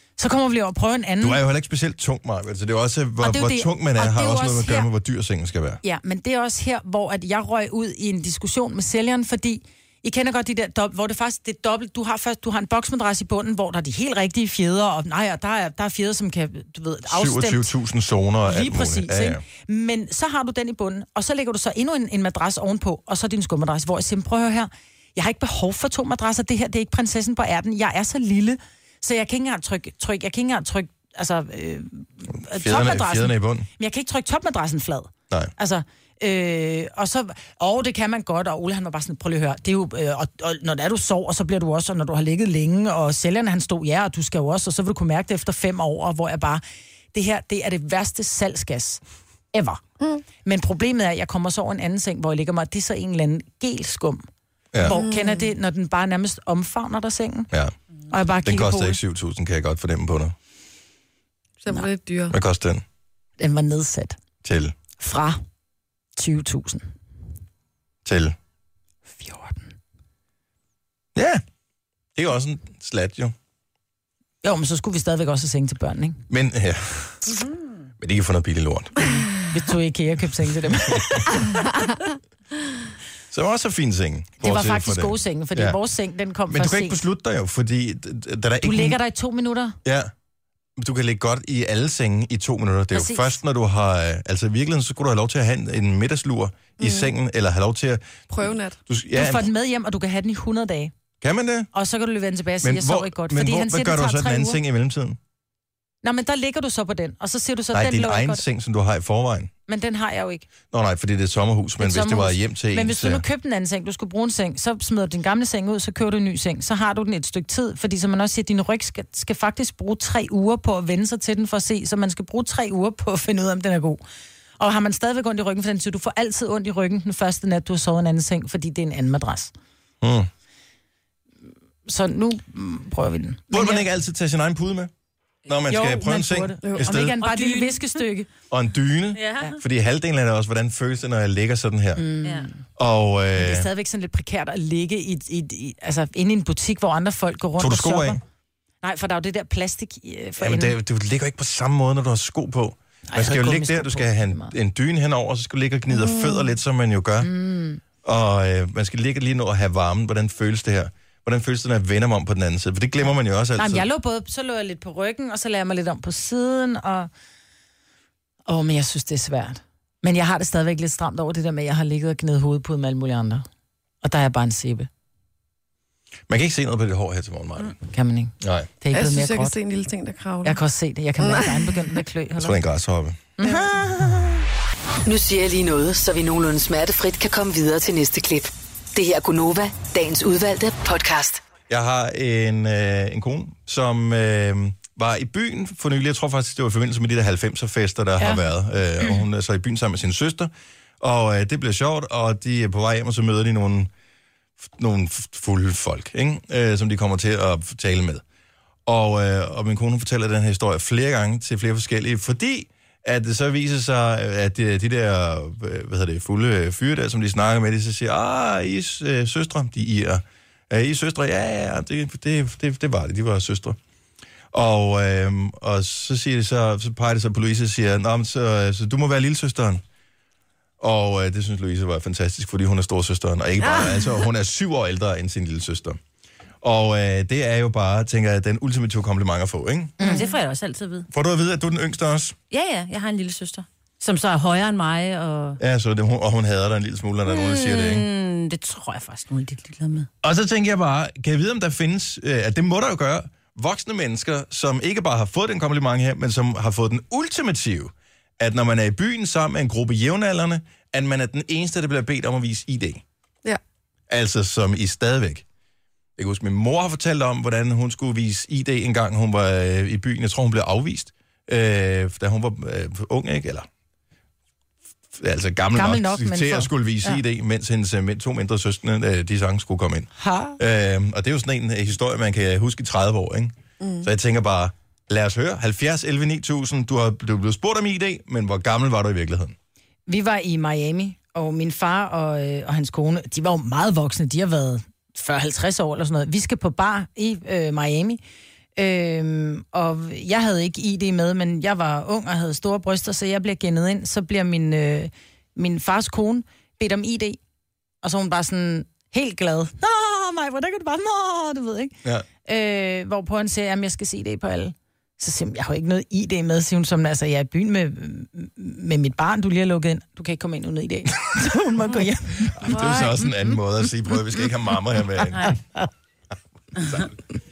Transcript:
Så kommer vi lige over og prøver en anden. Du er jo heller ikke specielt tung, Maja. Altså, det er jo også, hvor, Mm. Og det det er jo hvor det- tung man er, og det har er jo også noget også at gøre her- med, hvor dyr sengen skal være. Ja, men det er også her, hvor at jeg røg ud i en diskussion med sælgeren, fordi I kender godt de der dobbelt, hvor det faktisk det er dobbelt. Du har først du har en boksmadras i bunden, hvor der er de helt rigtige fjeder, og nej, og der er, der er fjeder, som kan, du ved, afstemt. 27.000 zoner og alt Lige præcis, muligt. ja, ja. Ikke? Men så har du den i bunden, og så lægger du så endnu en, en madras ovenpå, og så din skummadras, hvor jeg siger, prøv at høre her, jeg har ikke behov for to madrasser, det her, det er ikke prinsessen på ærten, jeg er så lille, så jeg kan ikke engang trykke, tryk, jeg kan ikke engang trykke, altså, øh, Fjederne, topmadrassen. fjederne i bunden. Men jeg kan ikke trykke topmadrassen flad. Nej. Altså, øh, og så, og det kan man godt, og Ole han var bare sådan, prøv lige at høre, det er jo, øh, og, og, når det er, du sover, så bliver du også, og når du har ligget længe, og sælgerne han stod, ja, og du skal jo også, og så vil du kunne mærke det efter fem år, og hvor jeg bare, det her, det er det værste salgsgas ever. Mm. Men problemet er, at jeg kommer så over en anden seng, hvor jeg ligger mig, det er så en eller anden gelskum. Ja. Ja. Hvor kender det, når den bare nærmest omfavner dig sengen, Ja. og jeg bare Den kigger på, koster ikke 7.000, kan jeg godt fornemme på dig. Så bliver det lidt dyrere. Hvad koster den den var nedsat til? fra 20.000. Til? 14. Ja. Det er jo også en slat, jo. Jo, men så skulle vi stadigvæk også have senge til børnene, ikke? Men, ja. Mhm. Men de kan få noget billigt lort. Vi tog IKEA og købte senge til dem. Så var også en fin seng. Det var bortset fra faktisk den. gode senge, fordi Ja. ja. vores seng, den kom Men du først kan ikke sent. beslutte dig jo, fordi d- d- der er ikke... Du ligger der i to minutter. Ja. Men Du kan ligge godt i alle senge i to minutter. Det er Præcis. jo først, når du har... øh, Altså i virkeligheden, så skulle du have lov til at have en- en middagslur i sengen, eller have lov til at... Prøvenat. Du, s- Mm. Du ja, får den med hjem, og du kan have den i 100 dage. kan man det? Og så kan du løbe den tilbage og sige, Altså, jeg sov ikke godt. men Fordi hvor, han siger, hvad gør det du tager så i den tre anden uger. seng i mellemtiden? Nå, men der ligger du så på den, og så siger du så, Nej, den din lå jeg egen godt. seng, som du har i forvejen. Men den har jeg jo ikke. Nå nej, fordi det er et sommerhus, men Et hvis det var sommerhus. hjem til Men ens, hvis du nu øh, købte en anden seng, du skulle bruge en seng, så smider du din gamle seng ud, så køber du en ny seng. Så har du den et stykke tid, fordi som man også siger, din ryg skal, skal faktisk bruge tre uger på at vende sig til den for at se, så man skal bruge tre uger på at finde ud af, om den er god. Og har man stadigvæk ondt i ryggen, for den siger, du får altid ondt i ryggen den første nat, du har sovet i en anden seng, fordi det er en anden madras. Mm. Så nu mm, prøver vi den. Burde Men man jeg- ikke altid tage sin egen pude med? Nå, man skal Jo, prøve man en seng burde. Jo. i Om ikke stedet. han bare et lille dyne. viskestykke. Og en dyne. Ja. Fordi halvdelen af det er også, hvordan føles det, når jeg ligger sådan her. Mm. ja. Og øh, Det er stadigvæk sådan lidt prekært at ligge i, i, i, altså inde i en butik, hvor andre folk går rundt tog du og sko shopper. af? Nej, for der er jo det der plastik øh, for Jamen, enden. det, du ligger ikke på samme måde, når du har sko på. Man jeg skal har jo ligge gummisko der, du på. Mm. skal have en, en dyne henover, så skal du ligge og gnide mm. fødder lidt, som man jo gør. Mm. Og øh, man skal ligge lige nu og have varmen. Hvordan føles det her? Hvordan føles det, når jeg vender mig om på den anden side? For det glemmer man jo også altid. Nej, men jeg lå både, så lå jeg lidt på ryggen, og så lagde jeg mig lidt om på siden, og... Åh, oh, men jeg synes, det er svært. Men jeg har det stadigvæk lidt stramt over det der med, at jeg har ligget og gnedet hovedpuden med alle mulige andre. Og der er jeg bare en sæbe. Man kan ikke se noget på dit hår her til morgen, Maja. Mm. Kan man ikke? Nej, Det er ikke Jeg blevet synes, mere jeg kan gråt. se en lille ting, der kravler. Jeg kan også se det. Jeg kan mærke, at han begyndt med klø. jeg tror, det er en græshoppe. Nu siger jeg lige noget, så vi nogenlunde smertefrit kan komme videre til næste klip. Det her er Gunova, dagens udvalgte podcast. Jeg har en, øh, en kone, som øh, var i byen for nylig. Jeg tror faktisk, det var i forbindelse med de der 90'er-fester, der ja. har været. Øh, og hun er så i byen sammen med sin søster. Og øh, det bliver sjovt, og de er på vej hjem, og så møder de nogle, nogle fulde folk, ikke? Øh, som de kommer til at tale med. Og, øh, og min kone hun fortæller den her historie flere gange til flere forskellige, fordi at det så viser sig, at de, de der øh, hvad hedder det, fulde øh, fyre der, som de snakker med, de så siger, ah, I er s- øh, søstre, de er. Er I søstre? Ja, ja, ja, det, det, det, det var det, de var søstre. Og, øh, og så, siger de så, så peger det så på Louise og siger, Nå, men så, så du må være lillesøsteren. Og øh, det synes Louise var fantastisk, fordi hun er storsøsteren, og ikke bare, ah. altså, hun er syv år ældre end sin lille søster. Og øh, det er jo bare, tænker jeg, den ultimative kompliment at få, ikke? Mm. Det får jeg også altid at vide. Får du at vide, at du er den yngste også? Ja, ja, jeg har en lille søster, som så er højere end mig, og Ja, så det, hun, og hun hader dig en lille smule, når der er nogen, der siger det, ikke? mm, det tror jeg faktisk, nogen er lidt ligeglade med. Og så tænker jeg bare, kan jeg vide, om der findes, øh, at det må der jo gøre, voksne mennesker, som ikke bare har fået den kompliment her, men som har fået den ultimative, at når man er i byen sammen med en gruppe jævnaldrende, at man er den eneste, der bliver bedt om at vise ID. Ja. Altså som i stadigvæk. Jeg kan huske, min mor har fortalt om, hvordan hun skulle vise ID en gang, hun var øh, i byen. Jeg tror, hun blev afvist, øh, da hun var øh, ung, ikke? Eller f- altså gammel, Gammel gammel nok, nok, men til for- at skulle vise ja. ID, mens hendes øh, to mindre søskende, øh, de sange skulle komme ind. Har? Øhm, og det er jo sådan en øh, historie, man kan huske i 30 år, ikke? Mm. Så jeg tænker bare, lad os høre. 70 11 9000, du har du er blevet spurgt om ID, men hvor gammel var du i virkeligheden? Vi var i Miami, og min far og, øh, og hans kone, de var jo meget voksne. De har været 40-50 år eller sådan noget. Vi skal på bar i øh, Miami. Øhm, og jeg havde ikke ID med, men jeg var ung og havde store bryster, så jeg bliver gennet ind. Så bliver min, øh, min fars kone bedt om ID, og så er hun bare sådan helt glad. Nå, mig, hvordan kan du bare... Nå, du ved, ikke? Ja. Øh, hvorpå han siger, at jeg skal se det på alle. Så siger hun, jeg har jo ikke noget ID med, siger hun, som altså, jeg er i byen med, med mit barn, du lige har lukket ind. Du kan ikke komme ind uden ID. så hun må gå hjem. Det er jo så også en anden måde at sige, prøv at vi skal ikke have mamma her med.